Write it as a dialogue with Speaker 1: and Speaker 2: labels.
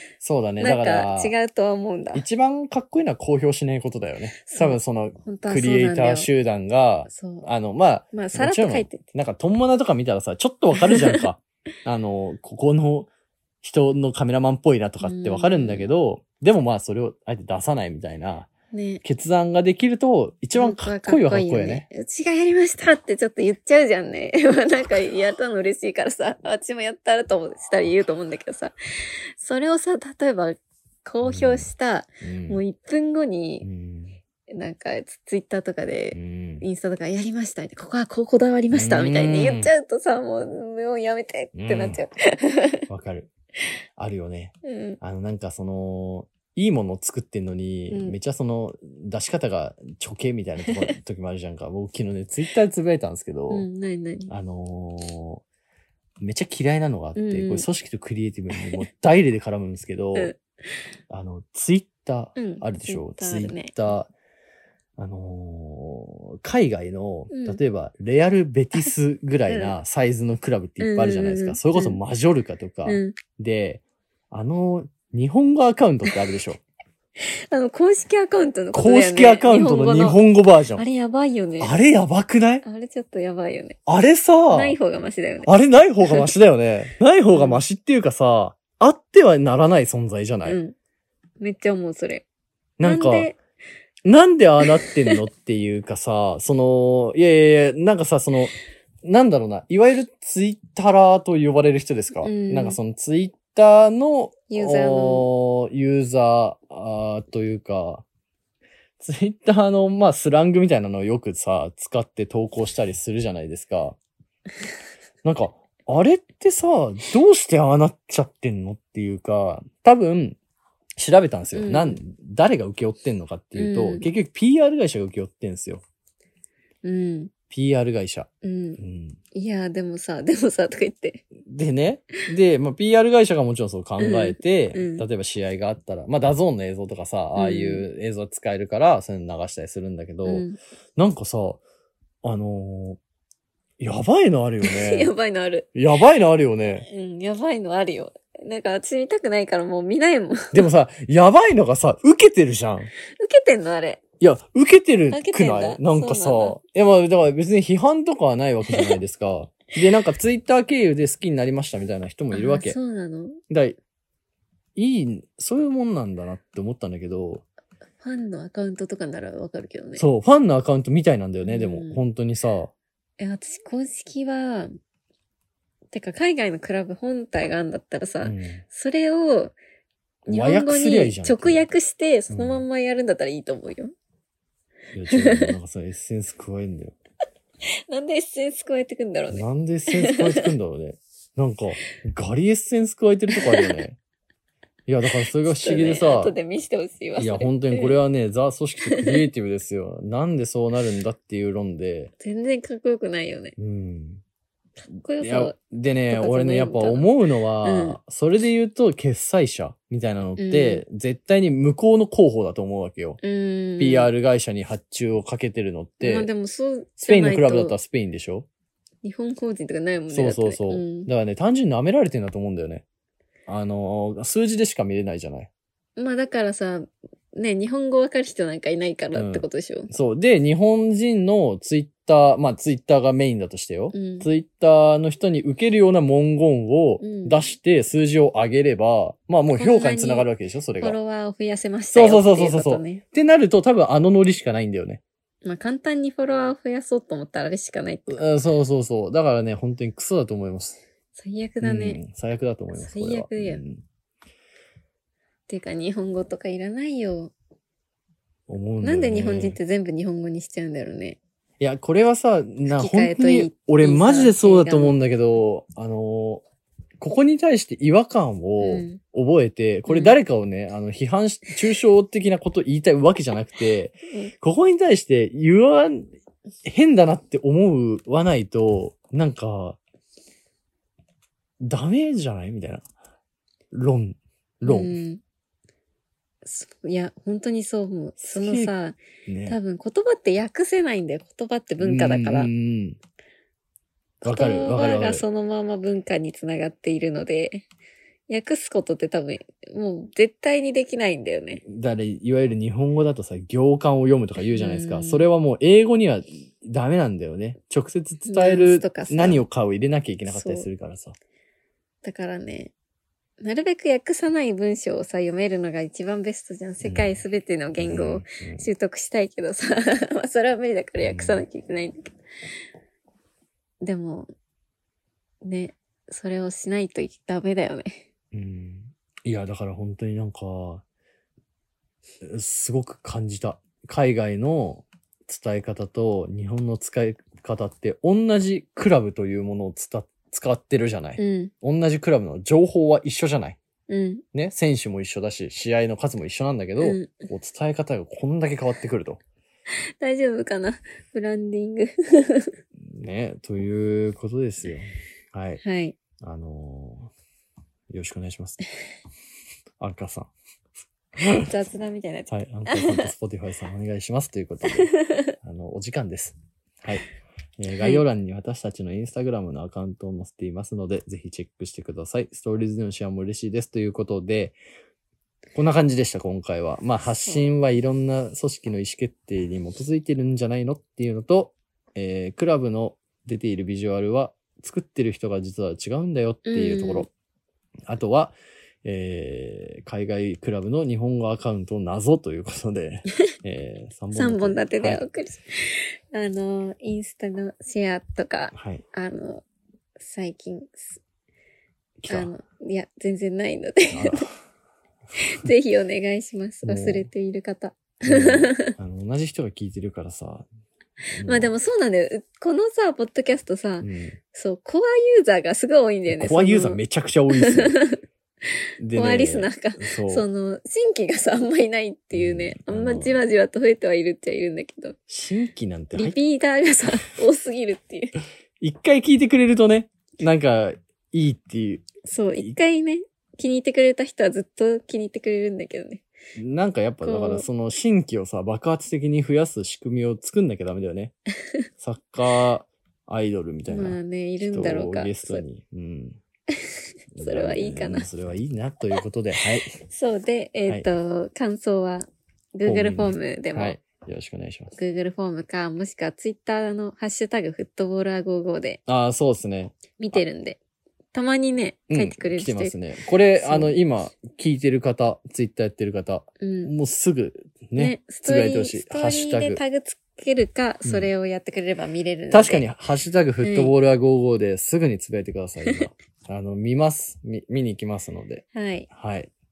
Speaker 1: そうだね。
Speaker 2: な
Speaker 1: だ
Speaker 2: ん
Speaker 1: か、
Speaker 2: から違うとは思うんだ。
Speaker 1: 一番かっこいいのは公表しないことだよね。
Speaker 2: そう
Speaker 1: 多分その、
Speaker 2: 本当はそ
Speaker 1: ク
Speaker 2: うなんだ
Speaker 1: リエ
Speaker 2: よ
Speaker 1: イター集団が、
Speaker 2: そう。
Speaker 1: あの、まあ、
Speaker 2: まあ、さらっと書いて。
Speaker 1: なんか、トンマナとか見たらさ、ちょっとわかるじゃ んか。あの、ここの人のカメラマンっぽいなとかってわかるんだけど、でもまあ、それをあえて出さないみたいな、
Speaker 2: ね。
Speaker 1: 決断ができると、一番かっこいいはかっこいいよね。。
Speaker 2: うちがやりましたってちょっと言っちゃうじゃんね。 まあなんかやったの嬉しいからさ、あっちもやったらと思したら言うと思うんだけどさ、それをさ、例えば公表した、
Speaker 1: うん
Speaker 2: もう1分後
Speaker 1: う
Speaker 2: に
Speaker 1: ん
Speaker 2: なんかツツイッターとかで
Speaker 1: うん
Speaker 2: インスタとかやりましたみたいな、ここはこうこだわりましたみたいに言っちゃうとさ、もう、もうやめてってなっちゃう。
Speaker 1: わかる。あるよね。
Speaker 2: うん。
Speaker 1: あの、なんかその、いいものを作ってんのに、
Speaker 2: うん
Speaker 1: めっちゃその、出し方がちょけみたいなとこ 時もあるじゃんか。僕昨日ね、ツイッターでつぶやいたんですけど、
Speaker 2: うん、なになに
Speaker 1: あのーめっちゃ嫌いなのがあって、
Speaker 2: うんうん
Speaker 1: これ組織とクリエイティブにもう大入れで絡むんですけど、
Speaker 2: うん
Speaker 1: あの、ツイッタ
Speaker 2: う
Speaker 1: ー
Speaker 2: ん
Speaker 1: あるでしょ、ツ
Speaker 2: Twitter
Speaker 1: イ
Speaker 2: あるね
Speaker 1: ッター、あのー海外の
Speaker 2: うん、
Speaker 1: 例えば、レアル・ベティスぐらいなサイズのクラブっていっぱいあるじゃないです
Speaker 2: うんうんう
Speaker 1: か。
Speaker 2: ん
Speaker 1: それこそマジョルカとか、
Speaker 2: うん。
Speaker 1: で、あの、日本語アカウントってあるでしょ
Speaker 2: あの、公式アカウントのことだよ
Speaker 1: 公
Speaker 2: ね。
Speaker 1: 式アカウントの日
Speaker 2: 語
Speaker 1: 本語バージョ
Speaker 2: あ
Speaker 1: ン。
Speaker 2: れやばいよね。
Speaker 1: あれやばくない
Speaker 2: あれちょっとやばいよね。
Speaker 1: あれさ、
Speaker 2: ない方がマシだよね。
Speaker 1: あれない方がマシだよね。ない方がマシっていうかさ、あってはならない存在じゃない、
Speaker 2: うん。めっちゃ思う、それ。
Speaker 1: なんか、
Speaker 2: で
Speaker 1: なんでああなってんのっていうかさ、その、いやいやいや、なんかさ、その、なんだろうな、いわゆるツイッターと呼ばれる人ですか、
Speaker 2: うん
Speaker 1: なんかそのツイッターの、
Speaker 2: ユーザーの
Speaker 1: おーユーザーあーというか、ツイッターの、まあ、スラングみたいなのをよくさ、使って投稿したりするじゃないで すか。なんか、あれってさ、どうしてああなっちゃってんのっていうか、多分、調べたんですよ。
Speaker 2: うん
Speaker 1: なん、誰が請け負ってんのかっていうと、
Speaker 2: うん
Speaker 1: 結局 PR 会社が請け負ってんですよ。
Speaker 2: うん。
Speaker 1: PR 会社。
Speaker 2: うん
Speaker 1: う。ん
Speaker 2: いや、でもさ、で もさ、とか言って。
Speaker 1: でね、で、まあ、PR 会社がもちろんそう考えて、
Speaker 2: うんうん
Speaker 1: 例えば試合があったら、まあ、ダゾーンの映像とかさ、ああいう映像は使えるから、そういうの流したりするんだけど、
Speaker 2: うん。
Speaker 1: なんかさ、あのーやばいのあるよね
Speaker 2: や。ばいのある。
Speaker 1: やばいのあるよね。
Speaker 2: うん、やばいのあるよ。なんか私見たくないからもう見ないもん。受
Speaker 1: でもさ、やばいのがさ、受けてるじゃん。
Speaker 2: けてんのあれ。
Speaker 1: いや、受けてる
Speaker 2: 受け
Speaker 1: く
Speaker 2: てん
Speaker 1: な
Speaker 2: だ
Speaker 1: いなんかさ、
Speaker 2: そうなんだ
Speaker 1: いやまあ、だから別に批判とかはないわけじゃないですか。で、なんかツイッター経由で好きになりましたみたいな人もいるわけ。
Speaker 2: あそうなの
Speaker 1: だいい、そういうもんなんだなって思ったんだけど、
Speaker 2: ファンのアカウントとかならわかるけどね。
Speaker 1: そう、ファンのアカウントみたいなんだよね、で
Speaker 2: うん
Speaker 1: も、本当にさ。
Speaker 2: え、私、公式は、てか、海外のクラブ本体があんだったらさ、
Speaker 1: うん
Speaker 2: それを、日
Speaker 1: 和
Speaker 2: 本語
Speaker 1: 訳すりゃいい
Speaker 2: に
Speaker 1: じゃん。
Speaker 2: 直訳して、そのまんまやるんだったらいいと思うよ。
Speaker 1: いや違うなんかさ、エッ センス加えんだよ。
Speaker 2: なんでエッセンス加えてくんだろうね。
Speaker 1: なんでエッセンス加えてくんだろうね。なんか、ガリエッセンス加えてるとこあるよね。いや、だからそれが不思議で
Speaker 2: ちょっ
Speaker 1: さ
Speaker 2: とね、後で見せてほしいわ。
Speaker 1: い
Speaker 2: そ
Speaker 1: や、
Speaker 2: れ
Speaker 1: 本当にこれはね、ザ・組織とクリエイティブですよ。なんでそうなるんだっていう論で。
Speaker 2: 全然かっこよくないよね。
Speaker 1: うん。
Speaker 2: かっこよ
Speaker 1: い
Speaker 2: さ
Speaker 1: や
Speaker 2: は、、
Speaker 1: でね、
Speaker 2: とかじゃない
Speaker 1: 俺ね、やっぱ思うのは、
Speaker 2: うん
Speaker 1: それで言うと、決裁者みたいなのって、絶対に向こうの候補だと思うわけよ。
Speaker 2: うーん。。
Speaker 1: PR 会社に発注をかけてるのっ
Speaker 2: まあ
Speaker 1: て、
Speaker 2: でもそうじ
Speaker 1: スペイ
Speaker 2: ゃ
Speaker 1: ン
Speaker 2: な
Speaker 1: の
Speaker 2: いと、
Speaker 1: クラブだったらスペインでしょ
Speaker 2: 日本法人とかないもんね。
Speaker 1: そうそうそう。
Speaker 2: だってね
Speaker 1: だからね、単純に舐められてんだと思うんだよね。あのー、数字でしか見れないじゃない。
Speaker 2: うんまあだからさ、ね、日本語わかる人なんかいないからってことでしょ。
Speaker 1: そう。で、日本人のツイッター、まあツイッターがメインだとしてよ。
Speaker 2: うん
Speaker 1: ツイッターの人に受けるような文言を
Speaker 2: うん
Speaker 1: 出して数字を上げれば、まあもう評価につながるわけでしょ、それ
Speaker 2: フ
Speaker 1: が。
Speaker 2: ォ
Speaker 1: っ
Speaker 2: ロワーを増やせましたよってい
Speaker 1: そうう
Speaker 2: こと、ね。
Speaker 1: そうそうそうそうてなると多分あのノリしかないんだよね。
Speaker 2: まあ簡単にフォロワーを増やそうと思ったらあれしかないっていうか
Speaker 1: うん、そうそうそう。だからね、本当にクソだと思います。
Speaker 2: 最悪だね。っ
Speaker 1: うん、最悪だと思います。これは
Speaker 2: 最悪だよ
Speaker 1: うん
Speaker 2: ていうか日本語とかいらないよ。
Speaker 1: 思うんだ
Speaker 2: な
Speaker 1: よ
Speaker 2: ん
Speaker 1: ね
Speaker 2: で日本人って全部日本語にしちゃうんだろうね。
Speaker 1: いや、これはさ、な、
Speaker 2: 吹き替え
Speaker 1: 本当
Speaker 2: といい
Speaker 1: に、俺
Speaker 2: いいさ
Speaker 1: マジでそうだと思うんだけど、あのー、ここに対して違和感を
Speaker 2: うん
Speaker 1: 覚えて、これ誰かをね、あの、批判し、抽象的なこと言いたいわけじゃなくて、
Speaker 2: うん
Speaker 1: ここに対して言わん、変だなって思わないと、なんか、ダメじゃないみたいな。論、
Speaker 2: う
Speaker 1: 論。
Speaker 2: んそいや、本当にそう思う。そのさ、
Speaker 1: ね
Speaker 2: 多分言葉って訳せないんだよ。言葉って文化だから。
Speaker 1: うんう
Speaker 2: 言
Speaker 1: んうんわかる、わか
Speaker 2: 葉
Speaker 1: るわか
Speaker 2: が
Speaker 1: る。
Speaker 2: そのまま文化につながっているので、訳すことって多分、もう絶対にできないんだよね。
Speaker 1: だからいわゆる日本語だとさ、行間を読むとか言うじゃないです
Speaker 2: う
Speaker 1: か。
Speaker 2: ん
Speaker 1: それはもう英語にはダメなんだよね。直接伝え
Speaker 2: ニュアン
Speaker 1: る
Speaker 2: スとかさ
Speaker 1: 何をかを入れなきゃいけなかったりするからさ。
Speaker 2: だからね、なるべく訳さない文章をさ、読めるのが一番ベストじゃん。世界すべての言語
Speaker 1: うんう
Speaker 2: を
Speaker 1: ん
Speaker 2: 習得したいけどさ、 まあそれは無理だから訳さなきゃいけないんだけど。でも、ね、それをしないとダメだよね。
Speaker 1: うん。いや、だから本当になんか、すごく感じた。海外の伝え方と日本の使い方って同じクラブというものをつた使ってるじゃない、
Speaker 2: うん、
Speaker 1: 同じクラブの情報は一緒じゃない
Speaker 2: うん、
Speaker 1: ね、選手も一緒だし、試合の数も一緒なんだけど、
Speaker 2: うん。
Speaker 1: こう伝え方がこんだけ変わってくると。
Speaker 2: 大丈夫かなブランディング。
Speaker 1: ね、ということですよ。はい。
Speaker 2: はい。
Speaker 1: あのーよろしくお願いします。アンカーさん。
Speaker 2: 雑談みたいなや つ。
Speaker 1: はい、アンカーさんと Spotify さんお願いしますということ で、あの、お時間です。はい。えー概要欄に私たちのインスタグラムのアカウントを載せていますので、ぜひチェックしてください。ストーリーズでのシェアも嬉しいですということで、こんな感じでした、今回は。まあ、発信はいろんな組織の意思決定に基づいてるんじゃないのっていうのと、えークラブの出ているビジュアルは作ってる人が実は違うんだよっていうところ。
Speaker 2: うん
Speaker 1: あとは、えー海外クラブの日本語アカウントを謎というこ とで、え3本
Speaker 2: 3本立てで
Speaker 1: は
Speaker 2: お
Speaker 1: い
Speaker 2: 送りし、あの、インスタのシェアとか、
Speaker 1: はい。
Speaker 2: あの、最近、
Speaker 1: 来た。
Speaker 2: あ
Speaker 1: あ
Speaker 2: の、いや、全然ないので、 ぜひお願いします。
Speaker 1: もう
Speaker 2: 忘れている方。
Speaker 1: あの同じ人が聞いてるからさ。
Speaker 2: まあでもそうなんだよ。このさ、ポッドキャストさ
Speaker 1: う、ん、
Speaker 2: そう、コアユーザーがすごい多いんだよね。
Speaker 1: コアユーザー
Speaker 2: その
Speaker 1: めちゃくちゃ多いで すよ。でね
Speaker 2: コアリスナーか。
Speaker 1: そう
Speaker 2: その、新規がさ、あんまいないっていうね。あ
Speaker 1: うん
Speaker 2: ん
Speaker 1: あ
Speaker 2: ま
Speaker 1: の
Speaker 2: じわじわと増えてはいるっちゃいるんだけど、
Speaker 1: 新規なんて入
Speaker 2: リ
Speaker 1: っ
Speaker 2: ピーターがさ、多すぎるっ ていう。
Speaker 1: 一回聞いてくれるとね、なんか、いいっていう、
Speaker 2: そう、一回ね、気に入ってくれた人はずっと気に入ってくれるんだけどね。
Speaker 1: なんかやっぱ
Speaker 2: こう
Speaker 1: だからその新規をさ、爆発的に増やす仕組みを作んなきゃダメだ よね。サッカーアイドルみたい
Speaker 2: まあ
Speaker 1: な
Speaker 2: ね、いる
Speaker 1: 人
Speaker 2: んだろう
Speaker 1: を
Speaker 2: か。
Speaker 1: ゲストに。うん。
Speaker 2: それはいいかな
Speaker 1: うんそれはいいなということで、はい。
Speaker 2: そうそうで、えっ、と、感想は Google フォームでも、
Speaker 1: はい。よろしくお願いします。
Speaker 2: Google フォームか、もしくは Twitter のハッシュタグフットボールア55で
Speaker 1: ああ、そうですね。
Speaker 2: 見てるんで、たまにね、
Speaker 1: うん
Speaker 2: 書いてくれる
Speaker 1: 来て
Speaker 2: 人
Speaker 1: ま
Speaker 2: い
Speaker 1: す
Speaker 2: る。
Speaker 1: ね。これ、
Speaker 2: そう
Speaker 1: あの、今、聞いてる方、ツイッターやってる方、
Speaker 2: うん。
Speaker 1: もうすぐね、
Speaker 2: ス
Speaker 1: つ
Speaker 2: ト
Speaker 1: ぶ
Speaker 2: ー
Speaker 1: や
Speaker 2: リ
Speaker 1: いてほ
Speaker 2: ー、
Speaker 1: しい
Speaker 2: スト。
Speaker 1: ハ
Speaker 2: ー
Speaker 1: ッシ
Speaker 2: リー
Speaker 1: ュタ
Speaker 2: で
Speaker 1: グ。
Speaker 2: タグつけるか、
Speaker 1: うん
Speaker 2: それをやってくれれば見れるので。
Speaker 1: 確かに、。ハッシュタグフットボールは55ですぐにつぶやいてください。今あの、見ます。見、見に行きますので。
Speaker 2: はい。
Speaker 1: はい。よ